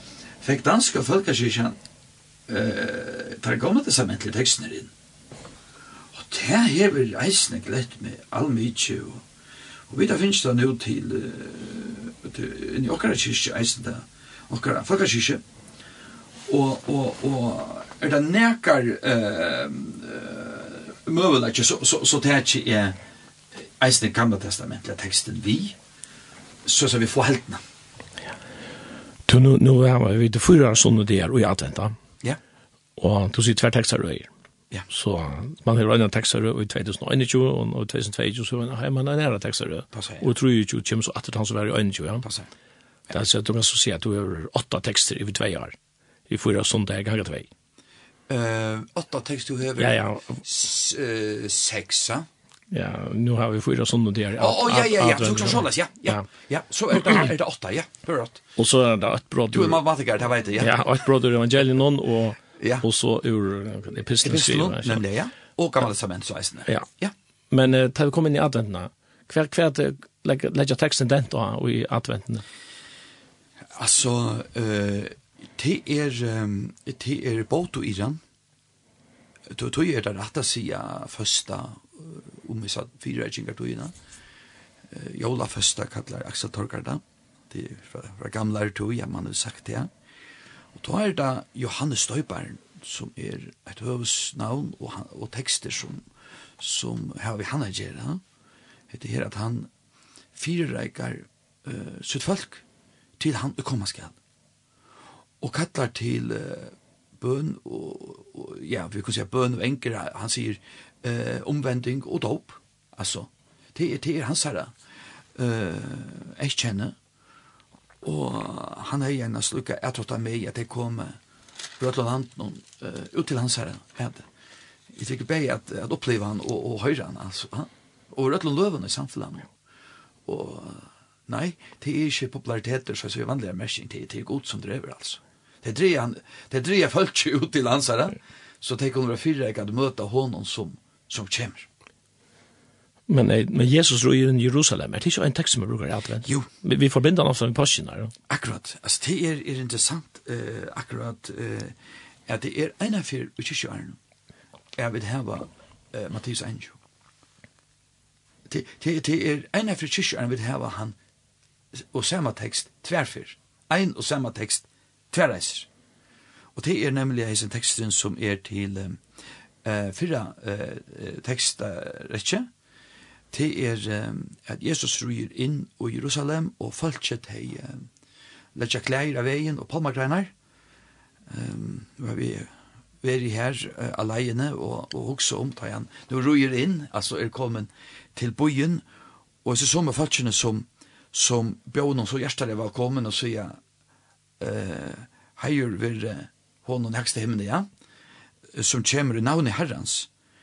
Fick danska folkkyrkan eh tar gammalt det så men texten in det hever eisne glett med allmykje og, og vi da finnes det nå til, til inn i okkara kyrkje eisne da, okkara folkakyrkje og, og, og er det nekar uh, uh, møvelakje så, så, så det er ikke er eisne gamle testamentlige teksten vi så så vi får heltene Du, nu, nu har vi det fyra sånne der og i adventa. Ja. Og du sier tvertekstar røyer. Ja. Så man har en texter i 2021 og 2022 så har man en ära texter. Och tror ju att Jim så att han så var i 21, ja. Passa. Det är så att de så ser att du har åtta texter i två år. I fyra söndagar har jag två. Eh, åtta texter du har. Ja, ja. Sexa. Ja, nu har vi fyra sånne der. Å, oh, ja, ja, ja, så kan så ja. Ja. Ja, så er det er det åtta, ja. hør rått. Og så er det et bröd. Du är matematiker, det vet jeg, Ja, Ja, ett bröd evangelion og ja. og så ur epistelen epistlen skriver. Nemlig, ja. Og gamle testament så eisene. Ja. ja. Men uh, til vi kommer inn i adventene, hver, hver legger, legger teksten den da, og i adventene? Altså, uh, det er, um, det er båt og Iran, Du tog er det rett rätta sia första om vi sa fire gingar tog innan. Jola første kallar Axel Torgarda. Det er fra, från gamla tog, ja man har sagt det. Og då er det Johannes Støybaren som er et høvesnavn og, og tekster som, som har vi han gjerne. Det her at han firereikar uh, sitt folk til han å komme skal. Og kallar til uh, bøn og, og, ja, vi kan si bøn og enker, han sier uh, omvending og dop. Altså, det er, det er hans herre. Uh, jeg kjenner Og han er gjerne slukket jeg trodde meg at jeg kom Rødland noen uh, ut til hans herre. Jeg fikk be at, at oppleve han og, og høre han, altså. Han, og Rødland Løven i samfunnet. Og nei, det er ikke populariteter, så jeg er vanligere mersing, det er, det er godt som drever, altså. Det dreier han, det dreier folk ut til hans så det kommer være fyrre jeg kan møte honom som, som kommer. Men, men Jesus ro i Jerusalem, er det ikke en tekst som vi bruker i advent? Jo. Vi, vi forbinder den ofte med påsken her. Akkurat. Altså, det er, er interessant uh, akkurat uh, at det er en av fire utkjørende. Jeg vil hava uh, Mathias Angel. Det, det, det er en av fire utkjørende vil hava han og samme tekst tverfyr. Ein og samme tekst tverreiser. Og det er nemlig heisen teksten som er til um, uh, fyrra uh, teksta uh, det er at Jesus ryr inn i Jerusalem, og følget hei letja klær av veien og palmagreinar. Um, vi veri her uh, alene og, og hugsa om ta han. Nå ryr inn, altså er kommet til byen, og så som er som, som bjør noen så hjertelig velkommen og sier uh, heier vir uh, hånden hekste himmelen, ja, som kommer i navnet herrens.